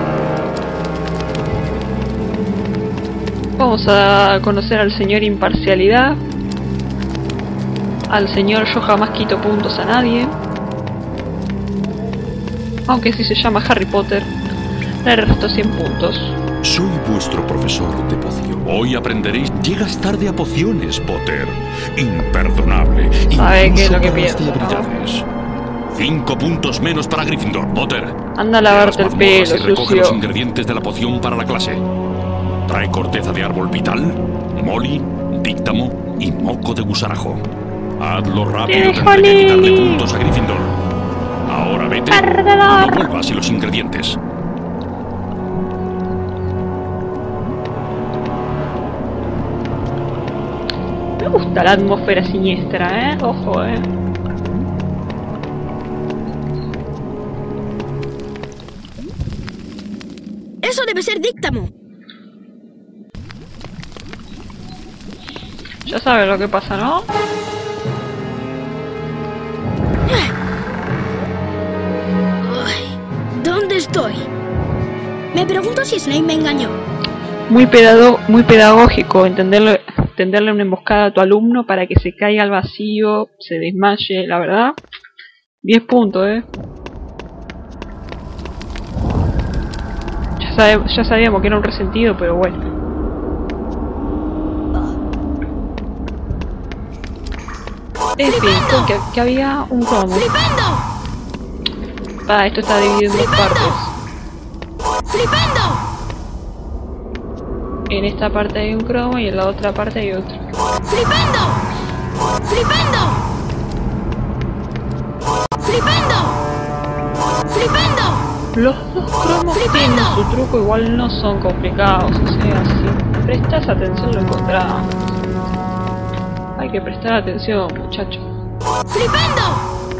Vamos a conocer al señor Imparcialidad. Al señor Yo jamás quito puntos a nadie. Aunque si se llama Harry Potter, le resto 100 puntos. Soy vuestro profesor de poción. Hoy aprenderéis. Llegas tarde a pociones, Potter. Imperdonable. Sabe qué es lo que pienso. Cinco puntos menos para Gryffindor, Potter. Anda a lavarte el pelo, y recoge los sucio. ingredientes de la poción para la clase. Trae corteza de árbol vital, moli, díctamo y moco de gusarajo. Hazlo rápido, ¡Dejo, tendré que quitarle puntos a Gryffindor. Ahora vete Perdedor. y vuelvas y los ingredientes. Me gusta la atmósfera siniestra, eh. Ojo, eh. Eso debe ser díctamo. Ya sabes lo que pasa, ¿no? ¿Dónde estoy? Me pregunto si Snape me engañó. Muy, pedado- muy pedagógico entenderle, tenderle una emboscada a tu alumno para que se caiga al vacío, se desmaye, la verdad. 10 puntos, eh. Sabe- ya sabíamos que era un resentido, pero bueno. En fin, que, que había un cromo. ¡Flipendo! Ah, esto está dividido en dos partes. ¡Flipendo! En esta parte hay un cromo y en la otra parte hay otro. ¡Flipendo! ¡Flipendo! Los dos cromos tienen su truco, igual no son complicados, o sea, si prestas atención lo encontrás. Hay que prestar atención, muchacho. ¡Flipendo!